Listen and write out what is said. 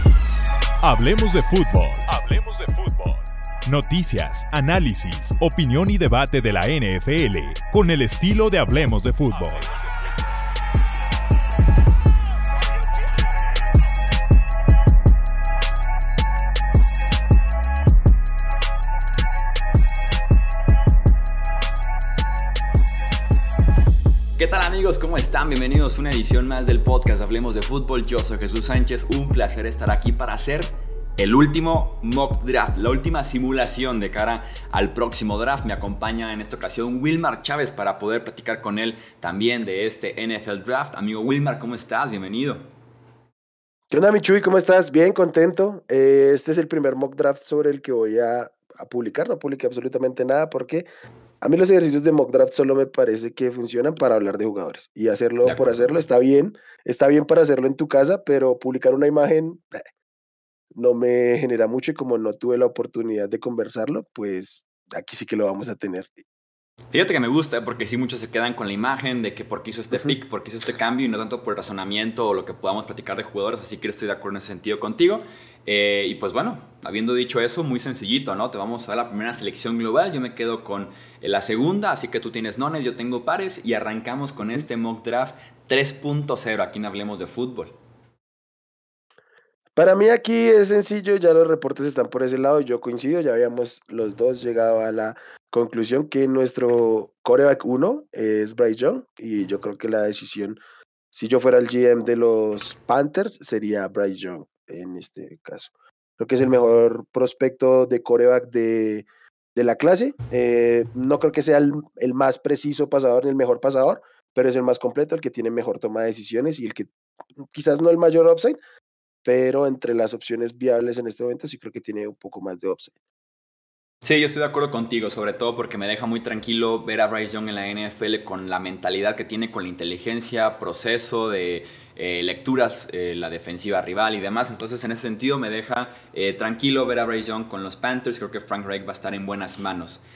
Hablemos de fútbol. Hablemos de fútbol. Noticias, análisis, opinión y debate de la NFL con el estilo de Hablemos de fútbol. Bienvenidos a una edición más del podcast Hablemos de Fútbol. Yo soy Jesús Sánchez. Un placer estar aquí para hacer el último mock draft, la última simulación de cara al próximo draft. Me acompaña en esta ocasión Wilmar Chávez para poder platicar con él también de este NFL Draft. Amigo Wilmar, ¿cómo estás? Bienvenido. ¿Qué onda, Michuy? ¿Cómo estás? Bien, contento. Eh, este es el primer mock draft sobre el que voy a, a publicar. No publiqué absolutamente nada porque a mí los ejercicios de mock draft solo me parece que funcionan para hablar de jugadores y hacerlo por hacerlo está bien, está bien para hacerlo en tu casa, pero publicar una imagen eh, no me genera mucho y como no tuve la oportunidad de conversarlo, pues aquí sí que lo vamos a tener. Fíjate que me gusta porque sí muchos se quedan con la imagen de que por qué hizo este pick, por qué hizo este cambio y no tanto por el razonamiento o lo que podamos platicar de jugadores, así que estoy de acuerdo en ese sentido contigo. Eh, y pues bueno, habiendo dicho eso, muy sencillito, ¿no? Te vamos a dar la primera selección global, yo me quedo con eh, la segunda, así que tú tienes nones, yo tengo pares y arrancamos con este mock draft 3.0, aquí no hablemos de fútbol. Para mí aquí es sencillo, ya los reportes están por ese lado, yo coincido, ya habíamos los dos llegado a la conclusión que nuestro coreback 1 es Bryce Young y yo creo que la decisión, si yo fuera el GM de los Panthers, sería Bryce Young en este caso. Creo que es el mejor prospecto de coreback de, de la clase. Eh, no creo que sea el, el, más preciso pasador ni el mejor pasador, pero es el más completo, el que tiene mejor toma de decisiones y el que quizás no el mayor upside, pero entre las opciones viables en este momento sí creo que tiene un poco más de upside. Sí, yo estoy de acuerdo contigo, sobre todo porque me deja muy tranquilo ver a Bryce Young en la NFL con la mentalidad que tiene, con la inteligencia, proceso de eh, lecturas, eh, la defensiva rival y demás. Entonces, en ese sentido, me deja eh, tranquilo ver a Bryce Young con los Panthers. Creo que Frank Reich va a estar en buenas manos.